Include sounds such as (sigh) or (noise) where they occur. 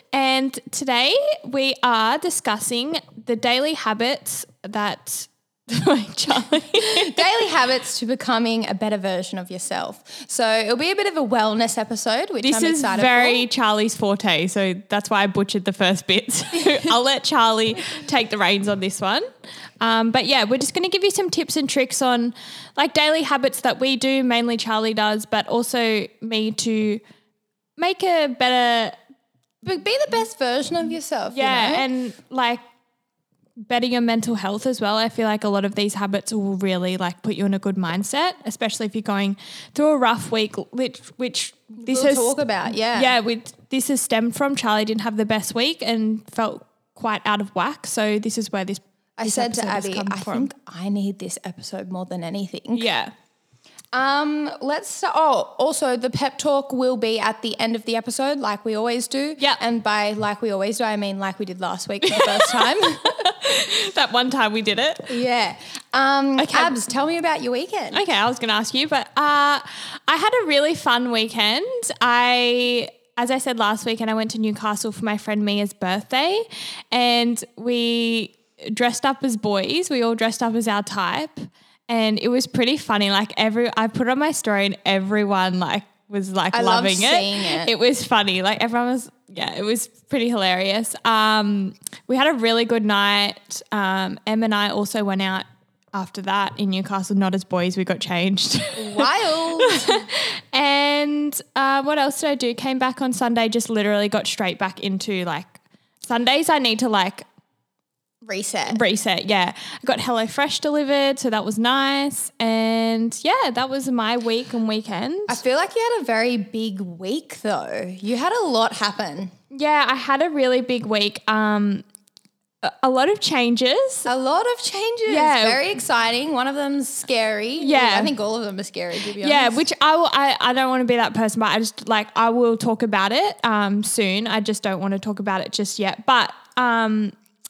and today we are discussing the daily habits that. (laughs) Wait, (laughs) Charlie. Daily habits to becoming a better version of yourself. So it'll be a bit of a wellness episode, which This I'm is excited very Charlie's forte, so that's why I butchered the first bit. (laughs) So I'll let Charlie take the reins on this one. Um, but yeah, we're just going to give you some tips and tricks on like daily habits that we do, mainly Charlie does, but also me to make a better, for. Be be the best version of yourself. you yeah, know? and like better your mental health as well. I feel like a lot of these habits will really like put you in a good mindset, especially if you're going through a rough week, which, which this we'll is talk about. Yeah. yeah, with this has stemmed from Charlie didn't have the best week and felt quite out of whack. So this is where this I said to episode has Abby, come I from. think I need this episode more than anything. yeah. (laughs) Um, let's start. Oh, also, the pep talk will be at the end of the episode, like we always do. Yeah. And by like we always do, I mean like we did last week for the (laughs) first time. That one time we did it. yeah. Um, Okay. Abs, tell me about your weekend. (laughs) Okay, I was going to ask you, but uh, I had a really fun weekend. I, as I said last weekend, I went to Newcastle for my friend Mia's birthday, and we dressed up as boys. We all dressed up as our type, and it was pretty funny. Like every, I put on my story, and everyone like was like I love loving seeing it. It was funny. Like everyone was, yeah, it was pretty hilarious. Um, we had a really good night. Um, Em and I also went out after that in Newcastle, not as boys, we got changed. (laughs) Wild. and uh, what else did I do? Came back on Sunday, just literally got straight back into like Sundays. I need to like Reset. reset. Yeah. I got HelloFresh delivered, so that was nice. And yeah, that was my week and weekend. I feel like you had a very big week though. You had a lot happen. Yeah, I had a really big week. Um, a- a lot of changes. A lot of changes. Yeah. Very exciting. One of them's scary. Yeah. I think all of them are scary to be honest. Yeah, which I will. I, I don't want to be that person, but I just like I will talk about it um soon. I just don't want to talk about it just yet. But um,